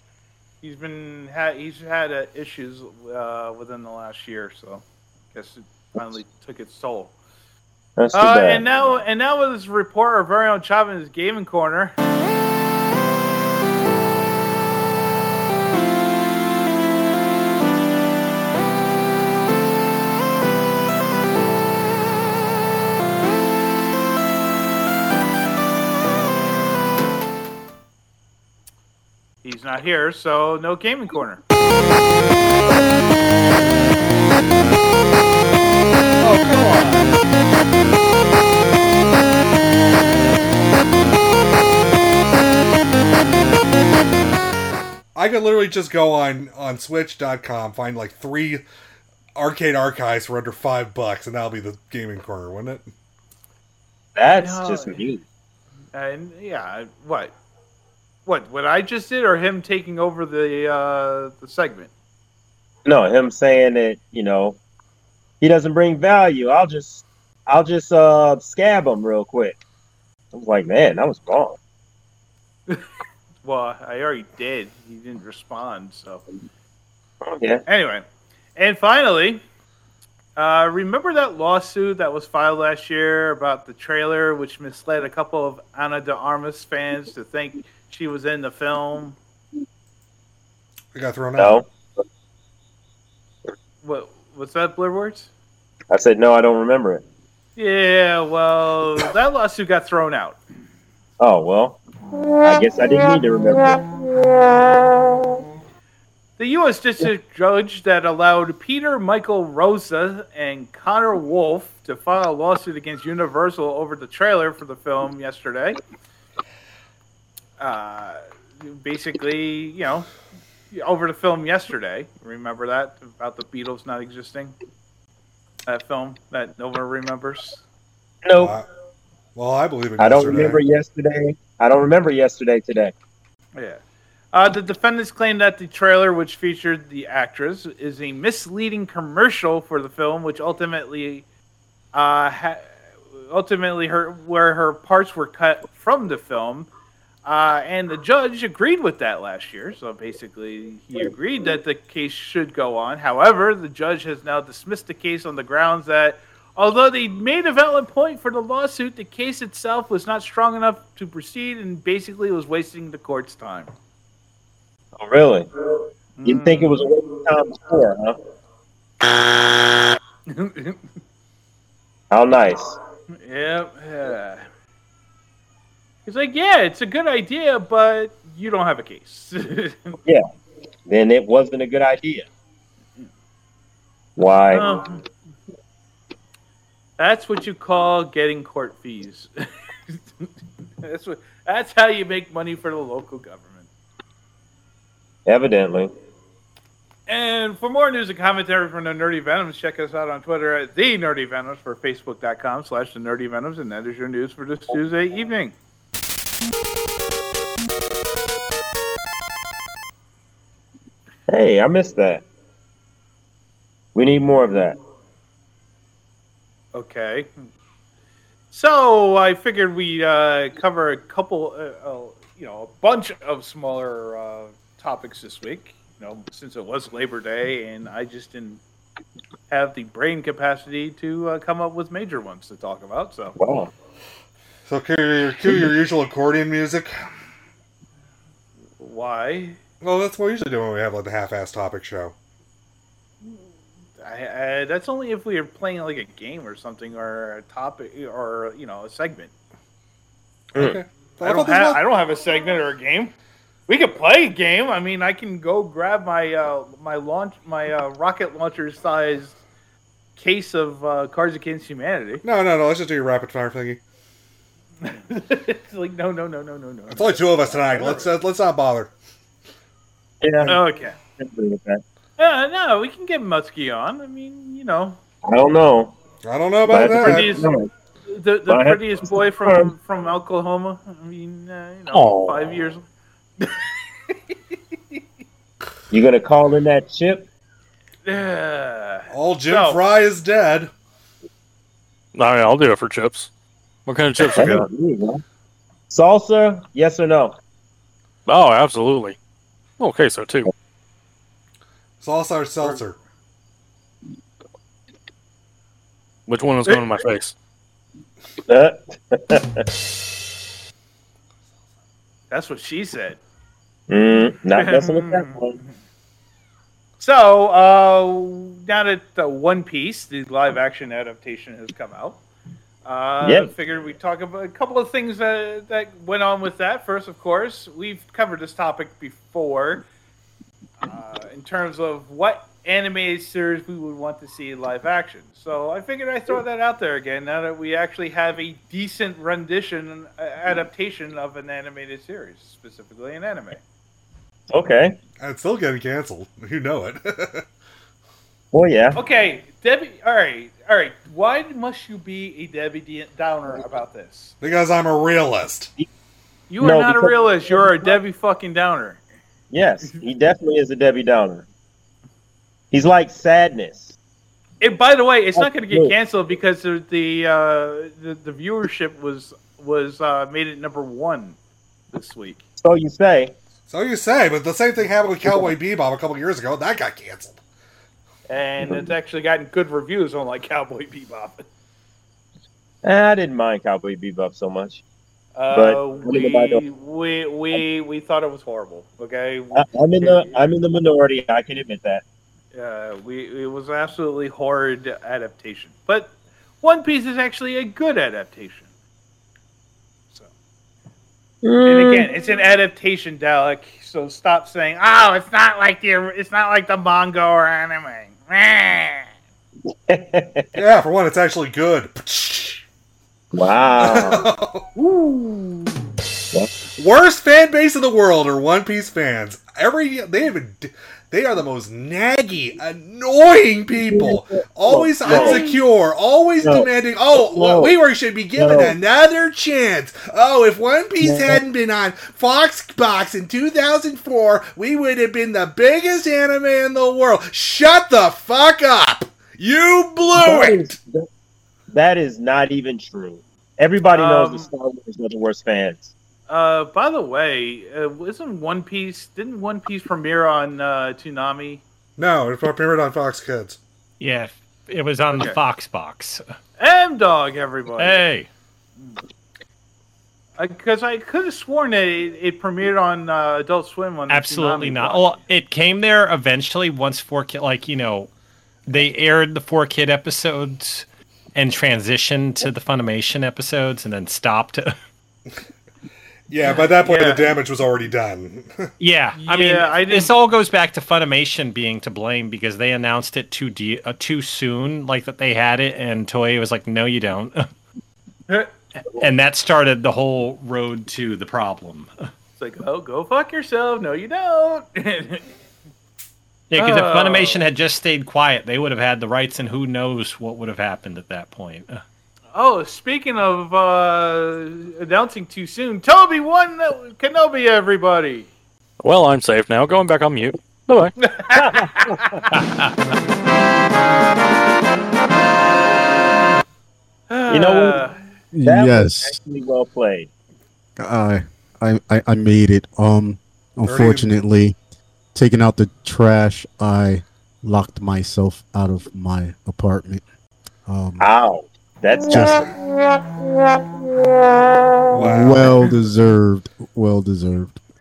he's been had he's had uh, issues uh, within the last year, so I guess it finally took its toll. That's too Uh, bad. and now, and now with this report, our very own Chauvin's gaming corner. He's not here, so no gaming corner. Oh, come on. I could literally just go on on Switch.com, find like three arcade archives for under five bucks, and that'll be the gaming corner, wouldn't it? That's No. just me. And yeah, what, what, what I just did, or him taking over the uh, the segment? No, him saying that you know he doesn't bring value. I'll just I'll just uh scab him real quick. I was like, man, that was wrong. Well, I already did. He didn't respond. So Oh, Yeah, anyway, and finally, uh, remember that lawsuit that was filed last year about the trailer, which misled a couple of Ana de Armas fans to think she was in the film. I got thrown out. no, What what's that, Blur Words? I said no. I don't remember it. Yeah, well, that lawsuit got thrown out. Oh well, I guess I didn't need to remember. The U.S. District Judge that allowed Peter Michael Rosa and Connor Wolf to file a lawsuit against Universal over the trailer for the film yesterday. Uh, basically, you know, over the film yesterday. Remember that about the Beatles not existing? That film that no one remembers. it. Nope. Uh, well, I believe it. I don't yesterday. remember yesterday. I don't remember yesterday today. Yeah. Uh, the defendants claim that the trailer, which featured the actress, is a misleading commercial for the film, which ultimately, uh, ha- ultimately her where her parts were cut from the film, uh, and the judge agreed with that last year. So basically, he agreed that the case should go on. However, the judge has now dismissed the case on the grounds that. Although they made a valid point for the lawsuit, the case itself was not strong enough to proceed and basically was wasting the court's time. Oh, really? You'd think Mm. it was a waste of time before, huh? yep. How nice. yeah. He's like, yeah, it's a good idea, but you don't have a case. Then it wasn't a good idea. Why? Um, that's what you call getting court fees. that's what. That's how you make money for the local government. Evidently. And for more news and commentary from the Nerdy Venoms, check us out on Twitter at the Nerdy Venoms for Facebook.com slash the Nerdy Venoms, and that is your news for this Tuesday evening. Hey, I missed that. We need more of that. Okay. So I figured we uh, cover a couple, uh, uh, you know, a bunch of smaller uh, topics this week. You know, since it was Labor Day, and I just didn't have the brain capacity to uh, come up with major ones to talk about. So Wow. So cue your, cue your usual accordion music. why? Well, that's what we usually do when we have like the half-ass topic show. I, I, that's only if we are playing like a game or something, or a topic, or you know, a segment. Okay. I don't, have, I don't have a segment or a game. We could play a game. I mean, I can go grab my uh, my launch my uh, rocket launcher sized case of uh, Cards Against Humanity. no, no, no. Let's just do your rapid fire thingy. it's like no, no, no, no, no, no. It's only two of us tonight. Let's uh, let's not bother. Yeah, Okay. I agree with that. Uh, no, we can get Muskie on. I mean, you know, I don't know. I don't know But about that. Produce- the the Well, I had- prettiest boy from from Oklahoma. I mean, uh, you know, Aw. five years. You gonna call in that chip? Ugh. All Jim No. Fry is dead. I mean, I'll do it for chips. What kind of chips are That's good? not me, man. Salsa? Yes or no? Oh, absolutely. Okay, so too. Salsa or seltzer? Which one was going in my face? Uh, That's what she said. mm, not messing with that one. So, uh, now that the One Piece, the live action adaptation, has come out, uh, Yeah. figured we'd talk about a couple of things that, that went on with that. First, of course, we've covered this topic before uh, in terms of what animated series we would want to see in live action. So, I figured I'd throw that out there again now that we actually have a decent rendition, uh, adaptation of an animated series, specifically an anime. Okay. And it's still getting canceled. You know it. Well, yeah. Okay, Debbie. All right, all right. Why must you be a Debbie D- Downer about this? because I'm a realist. You are No, not a because- realist. You're a Debbie fucking Downer. Yes, he definitely is a Debbie Downer. He's like sadness. And by the way, it's not going to get Absolutely. canceled because the the, uh, the the viewership was was uh, made it number one this week. So you say. So you say, but the same thing happened with Cowboy Bebop a couple years ago. and That got canceled. And Mm-hmm. it's actually gotten good reviews on like Cowboy Bebop. "Ah, I didn't mind Cowboy Bebop so much. Uh, But- we, we we we thought it was horrible. Okay, I, I'm in the I'm in the minority. I can admit that. uh, we it was absolutely horrid adaptation. But One Piece is actually a good adaptation. So, Mm. and again, it's an adaptation, Dalek. So stop saying, "Oh, it's not like the it's not like the manga or anime." Meh. Yeah, for one, it's actually good. wow. Worst fan base in the world are One Piece fans. Every they have a, they are the most naggy, annoying people. Always No. insecure, always No. demanding. Oh, No. we were should be given No. another chance. Oh, if One Piece No. hadn't been on Fox Box in 2004, we would have been the biggest anime in the world. Shut the fuck up. You blew That it. is- that is not even true. Everybody knows Um, the Star Wars are the worst fans. Uh, by the way, uh, isn't One Piece? Didn't One Piece premiere on uh, Toonami? No, it's premiered on Fox Kids. Yeah, it was on Okay. the Fox box. M Dog, everybody. Hey, Because I could have sworn that it, it premiered on uh, Adult Swim on the absolutely Toonami not. block. Well, it came there eventually once four kid, like you know, they aired the four kid episodes and transitioned to the Funimation episodes and then stopped. Yeah, by that point Yeah. the damage was already done. yeah, I mean, Yeah, I didn't- this all goes back to Funimation being to blame because they announced it too de- uh, too soon, like that they had it, and Toei was like, "No, you don't," and that started the whole road to the problem. It's like, oh, go fuck yourself. No, you don't. Yeah, because Oh. if Funimation had just stayed quiet, they would have had the rights, and who knows what would have happened at that point. oh, speaking of uh, announcing too soon, Toby won the- Kenobi, everybody. Well, I'm safe now. Going back on mute. Bye bye. You know what? Uh, That was yes, actually well played. I, I, I I made it. Um, Thirty- unfortunately, taking out the trash, I locked myself out of my apartment. Um, Ow. That's just Wow. well deserved. Well deserved.